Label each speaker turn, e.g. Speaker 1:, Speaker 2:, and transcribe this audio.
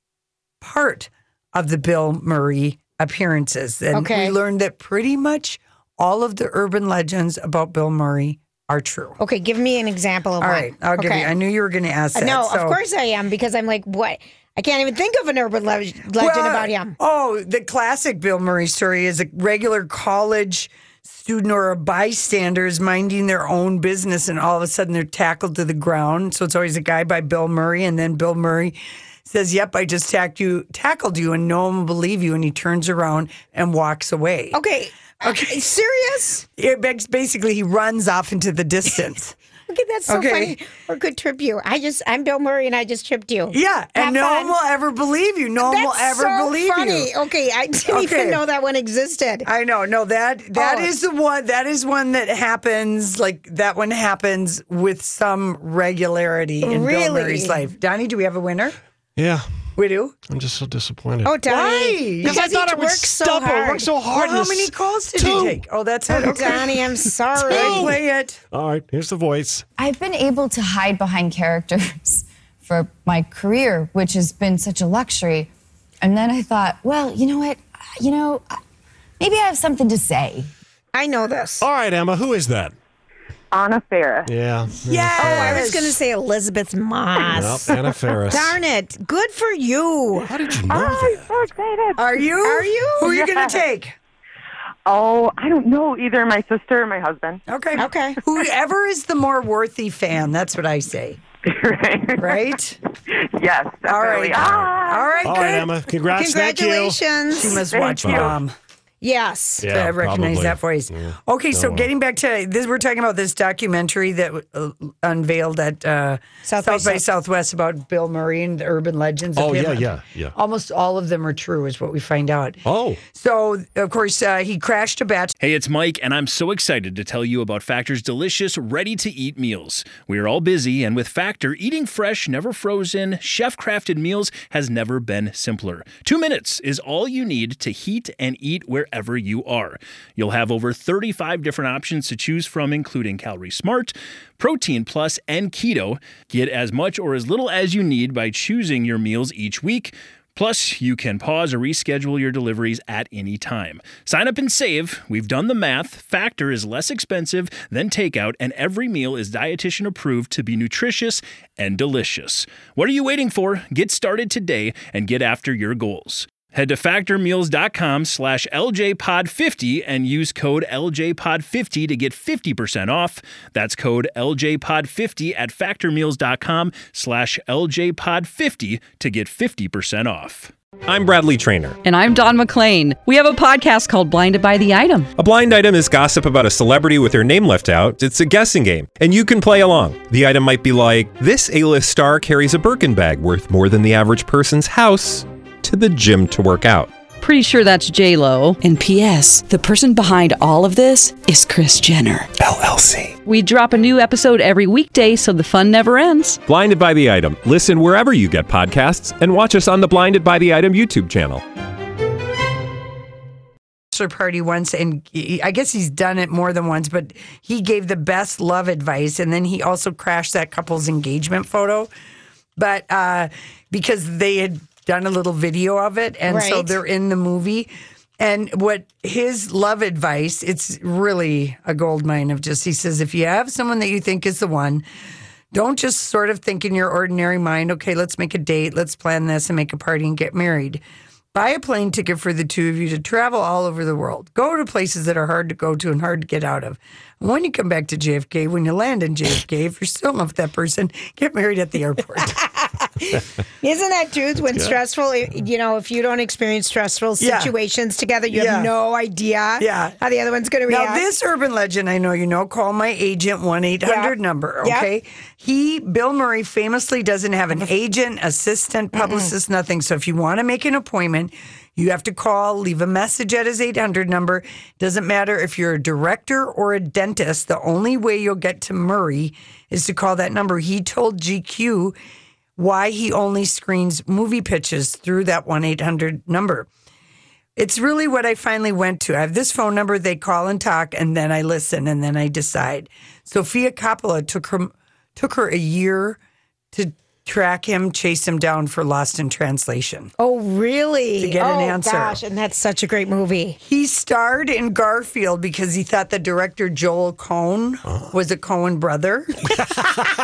Speaker 1: part of the Bill Murray appearances. And
Speaker 2: Okay.
Speaker 1: we learned that pretty much all of the urban legends about Bill Murray are true.
Speaker 2: Okay, give me an example of
Speaker 1: All
Speaker 2: one.
Speaker 1: right, I'll give
Speaker 2: Oh, Okay.
Speaker 1: you. I knew you were going to ask that.
Speaker 2: No,
Speaker 1: so-
Speaker 2: of course I am because I'm like, what? I can't even think of an urban le- legend
Speaker 1: Well,
Speaker 2: about him.
Speaker 1: Oh, the classic Bill Murray story is a regular college student or a bystander is minding their own business, and all of a sudden they're tackled to the ground. So it's always a guy by Bill Murray, and then Bill Murray says, "Yep, I just tacked you, tackled you, and no one will believe you." And he turns around and walks away.
Speaker 2: Okay.
Speaker 1: Okay.
Speaker 2: Uh, serious?
Speaker 1: It begs- basically he runs off into the distance.
Speaker 2: Okay, that's so
Speaker 1: Okay.
Speaker 2: funny. Or good trip you. I just, I'm Bill Murray and I just tripped you.
Speaker 1: yeah, and
Speaker 2: Have
Speaker 1: no
Speaker 2: fun.
Speaker 1: one will ever believe you. No one will
Speaker 2: That's
Speaker 1: ever
Speaker 2: so
Speaker 1: believe you.
Speaker 2: funny. Okay, I didn't
Speaker 1: Okay.
Speaker 2: even know that one existed.
Speaker 1: I know. No, that that
Speaker 2: Oh.
Speaker 1: is the one. That is one that happens. Like that one happens with some regularity in Bill
Speaker 2: Really?
Speaker 1: Murray's life. Donnie, do we have a winner?
Speaker 3: Yeah,
Speaker 1: We do.
Speaker 3: I'm just so disappointed.
Speaker 2: oh, Donnie.
Speaker 1: Why?
Speaker 3: because I
Speaker 2: he
Speaker 3: thought I would
Speaker 2: works
Speaker 3: stubble,
Speaker 2: So hard.
Speaker 3: work so hard. in
Speaker 1: Well, how
Speaker 3: this-
Speaker 1: many calls did
Speaker 3: Two.
Speaker 1: you take? Oh, that's it. Okay.
Speaker 2: Donnie, I'm sorry.
Speaker 1: Play- Play it.
Speaker 3: All right, here's the voice.
Speaker 4: I've been able to hide behind characters for my career, which has been such a luxury. And then I thought, well, you know what? You know, maybe I have something to say.
Speaker 2: I know this.
Speaker 3: All right, Emma, who is that?
Speaker 5: Anna Ferris.
Speaker 3: Yeah.
Speaker 1: Yes.
Speaker 2: Oh, I was going to say Elizabeth Moss.
Speaker 3: Nope, Anna Ferris.
Speaker 2: Darn it. Good for you.
Speaker 3: How did you know
Speaker 5: Oh, I'm
Speaker 3: that?
Speaker 5: so excited.
Speaker 1: Are you? Are
Speaker 2: you?
Speaker 1: Who are you going to take?
Speaker 5: oh, I don't know either my sister or my husband.
Speaker 1: Okay.
Speaker 2: Okay.
Speaker 1: Whoever is the more worthy fan, that's what I say.
Speaker 5: right.
Speaker 1: Right.
Speaker 5: Yes.
Speaker 1: All
Speaker 5: Definitely.
Speaker 1: right.
Speaker 5: Ah,
Speaker 1: All right.
Speaker 3: All
Speaker 1: good.
Speaker 3: right, Emma, congrats. Thank you.
Speaker 2: Congratulations.
Speaker 1: You must
Speaker 5: Thank
Speaker 1: watch
Speaker 5: you.
Speaker 1: mom.
Speaker 2: Yes.
Speaker 3: Yeah,
Speaker 1: I recognize
Speaker 3: probably.
Speaker 1: that voice.
Speaker 3: Yeah. uh,
Speaker 1: Okay, so
Speaker 3: well.
Speaker 1: getting back to this, we're talking about this documentary that uh, unveiled at uh, South,
Speaker 2: South
Speaker 1: by,
Speaker 2: by
Speaker 1: Southwest about Bill Murray and the urban legends. of
Speaker 3: Oh,
Speaker 1: him.
Speaker 3: yeah, yeah, yeah.
Speaker 1: Almost all of them are true, is what we find out.
Speaker 3: Oh.
Speaker 1: So, of course, uh, he crashed a batch.
Speaker 6: Hey, it's Mike, and I'm so excited to tell you about Factor's delicious, ready to eat meals. We are all busy, and with Factor, eating fresh, never frozen, chef crafted meals has never been simpler. Two minutes is all you need to heat and eat wherever you are. You'll have over 35 different options to choose from, including Calorie Smart, Protein Plus, and Keto. Get as much or as little as you need by choosing your meals each week. Plus, you can pause or reschedule your deliveries at any time. Sign up and save. We've done the math. Factor is less expensive than takeout, and every meal is dietitian approved to be nutritious and delicious. What are you waiting for? Get started today and get after your goals. Head to factormeals.com slash LJPod50 and use code LJPod50 to get 50% off. That's code LJPod50 at factormeals.com slash LJPod50 to get 50% off.
Speaker 7: I'm Bradley Trainer.
Speaker 8: And I'm Don McClain. We have a podcast called Blinded by the Item.
Speaker 7: A blind item is gossip about a celebrity with their name left out. It's a guessing game, and you can play along. The item might be like this A-list star carries a Birkin bag worth more than the average person's house to the gym to work out.
Speaker 8: Pretty sure that's J Lo. And P.S. The person behind all of this is Chris Jenner
Speaker 7: LLC.
Speaker 8: We drop a new episode every weekday, so the fun never ends.
Speaker 7: Blinded by the item. Listen wherever you get podcasts, and watch us on the Blinded by the Item YouTube channel.
Speaker 1: bachelor party once, and he- I guess he's done it more than once, but he gave the best love advice. And then he also crashed that couple's engagement photo, but uh, because they had done a little video of it. And so
Speaker 2: Right.
Speaker 1: they're in the movie. And what his love advice, it's really a gold mine of just, he says, if you have someone that you think is the one, don't just sort of think in your ordinary mind, okay, let's make a date, let's plan this and make a party and get married. Buy a plane ticket for the two of you to travel all over the world. Go to places that are hard to go to and hard to get out of. And when you come back to JFK, when you land in JFK, if you're still in love with that person, get married at the airport.
Speaker 2: Isn't that truth? When stressful, you know, if you don't experience stressful
Speaker 1: Yeah.
Speaker 2: situations together, you
Speaker 1: Yeah.
Speaker 2: have no idea
Speaker 1: Yeah.
Speaker 2: how the other one's going to react.
Speaker 1: Now, this urban legend I know you know, call my agent 1 800
Speaker 2: Yeah.
Speaker 1: number,
Speaker 2: Yeah.
Speaker 1: okay? He, Bill Murray, famously doesn't have an agent, assistant, publicist, nothing. So if you want to make an appointment, you have to call, leave a message at his 800 number. Doesn't matter if you're a director or a dentist, the only way you'll get to Murray is to call that number. He told GQ why he only screens movie pitches through that 1 800 number. It's really what I finally went to. I have this phone number, they call and talk, and then I listen and then I decide. Sophia Coppola took her took her a year to track him, chase him down for Lost in Translation.
Speaker 2: oh, really?
Speaker 1: To get
Speaker 2: oh,
Speaker 1: an answer.
Speaker 2: gosh, and that's such a great movie.
Speaker 1: He starred in Garfield because he thought the director Joel Cohn was a Cohen brother.